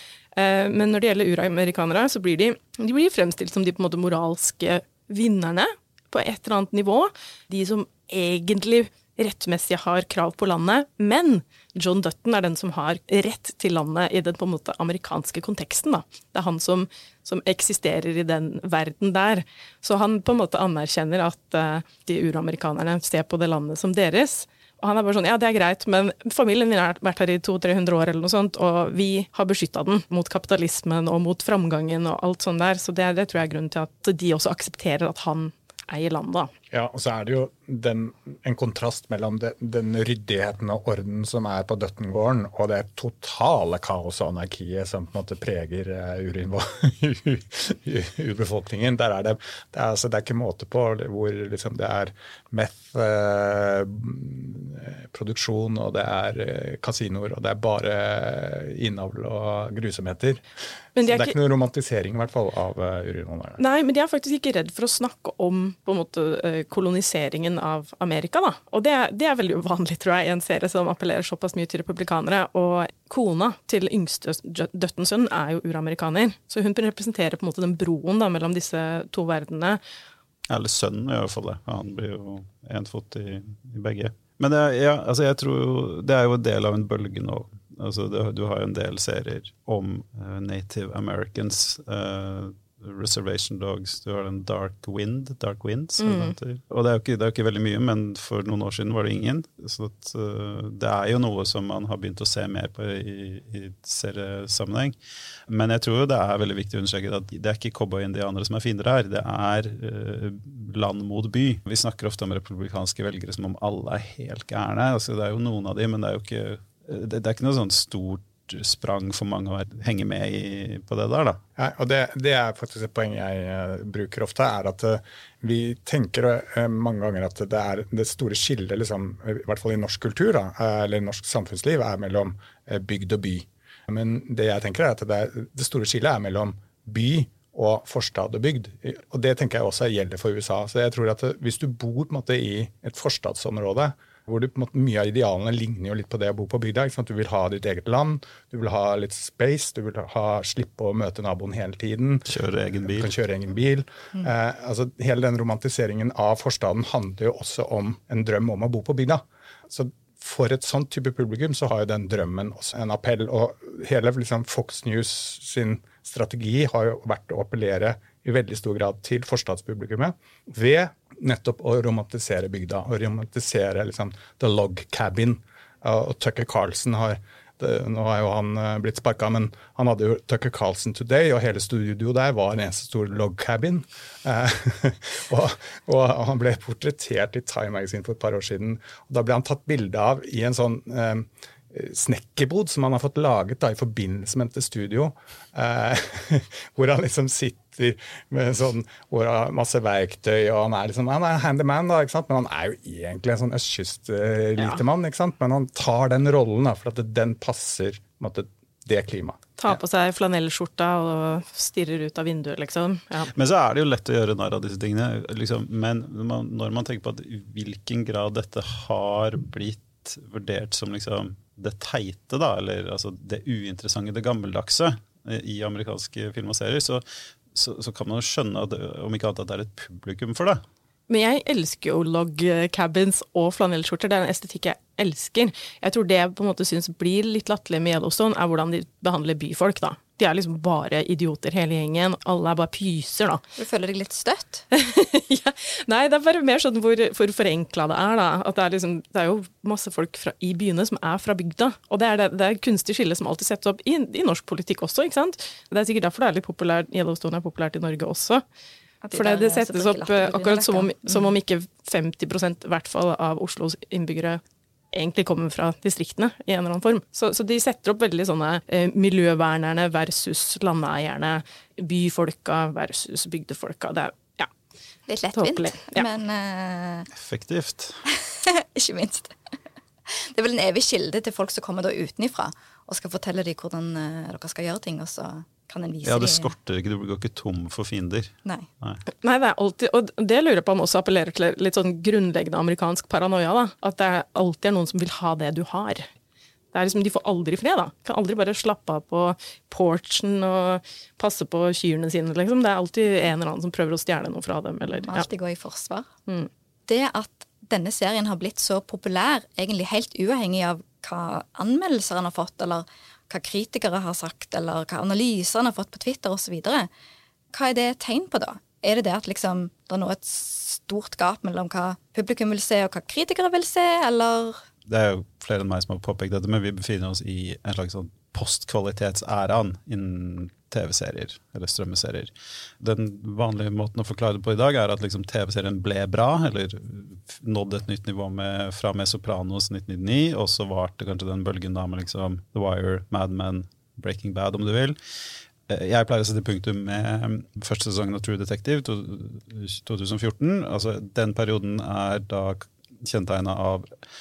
Eh, men når det gjelder uramerikanere, så blir de, de blir fremstilt som de på en måte moralske vinnerne på et eller annet nivå. De som egentlig rettmessig har krav på landet, men John Dutton er den som har rett til landet i den på en måte amerikanske konteksten. Da. Det er han som, som, eksisterer i den verden der. Så han på en måte anerkjenner at uh, de uramerikanerne ser på det landet som deres. Og han er bare sånn, ja det er greit, men familien min har vært her i 200-300 år, eller noe sånt, og vi har beskytta den mot kapitalismen og mot framgangen og alt sånt der. Så det, det tror jeg er grunnen til at de også aksepterer at han eier landet. Ja, og så er det jo den, en kontrast mellom det, den ryddigheten og orden som er på Døttengården, og det totale kaos og anarkiet som på en måte preger uh, urbefolkningen. Der er det, det, er, altså, det er ikke måte på hvor liksom, det er meth-produksjon, produksjon, og det er eh, kasinoer, og det er bare innavl og grusomheter. De så det er ikke, ikke noe romantisering i hvert fall av uh, urinvånerne. Nei, men de er faktisk ikke redd for å snakke om på en måte koloniseringen av Amerika. Da. Og det, det, er veldig uvanlig, tror jeg, i en serie som appellerer såpass mye til republikanere. Og kona til yngste døttens sønn er jo uramerikaner. Så hun representerer på en måte den broen da, mellom disse to verdenene. Eller sønnen, i hvert fall det. Han blir jo én fot i, i, begge. Men det, ja, altså jeg tror jo, det er jo en del av en bølge nå. Altså det, du har jo en del serier om uh, native americans. Uh, Reservation Dogs, du har den Dark Wind. Dark Winds, mm. Og det er, jo ikke, ikke veldig mye, men for noen år siden var det ingen. Så at, uh, det er jo noe som man har begynt å se mer på i, i seriesammenheng. Men jeg tror det er veldig viktig å understreke at det er ikke cowboy-indianere som er fiender her. Det er uh, land mot by. Vi snakker ofte om republikanske velgere som om alle er helt gærne. Altså, det er jo noen av de, men det er jo ikke, det, det er ikke noe sånn stort sprang for mange å henge med i, på det der. da. Ja, og det, det, er faktisk et poeng jeg uh, bruker ofte, er at uh, vi tenker uh, mange ganger at det er det store skillet, liksom, i hvert fall i norsk kultur da, eller norsk samfunnsliv, er mellom bygd og by. Men det jeg tenker er at det, er, det store skillet er mellom by og forstad og bygd. Og det tenker jeg også gjelder for USA. Så jeg tror at hvis du bor på en måte i et forstadsområde, hvor du, på en måte, Mye av idealene ligner jo litt på det å bo på bygda. Du vil ha ditt eget land, du vil ha litt space, du vil ha, slippe å møte naboen hele tiden. Kjøre egen bil. Du kan kjøre egen bil. Mm. Eh, altså, hele den romantiseringen av forstaden handler jo også om en drøm om å bo på bygda. Så for et sånt type publikum så har jo den drømmen også en appell. Og hele liksom, Fox News sin strategi har jo vært å appellere i veldig stor grad til forstadspublikummet ved nettopp å romantisere bygda. Å romantisere liksom, the log cabin. Og Tucker Carlson har det, Nå er jo han uh, blitt sparka, men han hadde jo Tucker Carlson Today, og hele studioet der var en eneste stor log cabin. Eh, og, og, han ble portrettert i Time Magazine for et par år siden. og Da ble han tatt bilde av i en sånn uh, snekkerbod som han har fått laget da, i forbindelse med dette studio. Eh, hvor han liksom sitter med sånn, hvor han har masse verktøy, og han er liksom, han er handyman, da, ikke sant? men han er jo egentlig en sånn østkystlitemann. Ja. Men han tar den rollen da, for at den passer måte, det klimaet. Ta på seg flanellskjorta og stirrer ut av vinduet, liksom. Ja. Men så er det jo lett å gjøre narr av disse tingene. Liksom. Men når man tenker på at hvilken grad dette har blitt vurdert som liksom det teite, da, eller altså det uinteressante, det gammeldagse eh, i amerikanske film og serier, så, så, så kan man jo skjønne at, om ikke annet at det er et publikum for det. Men jeg elsker jo log cabins og flanellskjorter. Det er en estetikk jeg elsker. Jeg tror det jeg på en måte syns blir litt latterlig med Yellowstone, er hvordan de behandler byfolk, da. De er liksom bare idioter hele gjengen. Alle er bare pyser, da. Du føler deg litt støtt? ja. Nei, det er bare mer sånn hvor, hvor forenkla det er, da. At det er, liksom, det er jo masse folk fra, i byene som er fra bygda. Og det er det, det er kunstig skille som alltid settes opp i, i, norsk politikk også, ikke sant. Det er sikkert derfor det er litt populært, Yellowstone er populært i Norge også. de For det, settes opp eh, akkurat som om, som om ikke 50 i hvert fall av Oslos innbyggere egentlig kommer fra distriktene i en eller annen form. Så, så de setter opp veldig sånne eh, miljøvernerne versus landeierne, byfolka versus bygdefolka. Det er ja, Litt lettvint, ja. men uh... Effektivt. ikke minst. Det er vel en evig kilde til folk som kommer da utenifra og skal fortelle dem hvordan eh, dere skal gjøre ting, og så kan en vise Ja, det skorter ikke, du går ikke tom for fiender. Nei. Nei. Nei, det er alltid, og det lurer jeg på om også appellerer til litt sånn grunnleggende amerikansk paranoia. da, At det er alltid er noen som vil ha det du har. Det er liksom, De får aldri fred. da. Kan aldri bare slappe av på porchen og passe på kyrne sine. liksom. Det er alltid en eller annen som prøver å stjele noe fra dem. eller, ja. alltid gå i forsvar. Mm. Det at denne serien har blitt så populær, egentlig helt uavhengig av hva anmeldelser han har fått, eller hva kritikere har sagt, eller hva analysene har fått på Twitter osv., hva er det et tegn på, da? Er det det at liksom, det er nå et stort gap mellom hva publikum vil se, og hva kritikere vil se, eller Det er jo flere enn meg som har påpekt dette, men vi befinner oss i en slags sånn postkvalitetsæraen innen TV-serier, eller strømmeserier. Den vanlige måten å forklare det på i dag er at liksom TV-serien ble bra, eller nådde et nytt nivå med, fra med Sopranos 1999, og så varte kanskje den bølgen da med liksom The Wire, Mad Men, Breaking Bad, om du vil. Eh, Jeg pleier å sette punktum med første sesongen av True Detective, 2014. Altså, den perioden er da kjennetegna av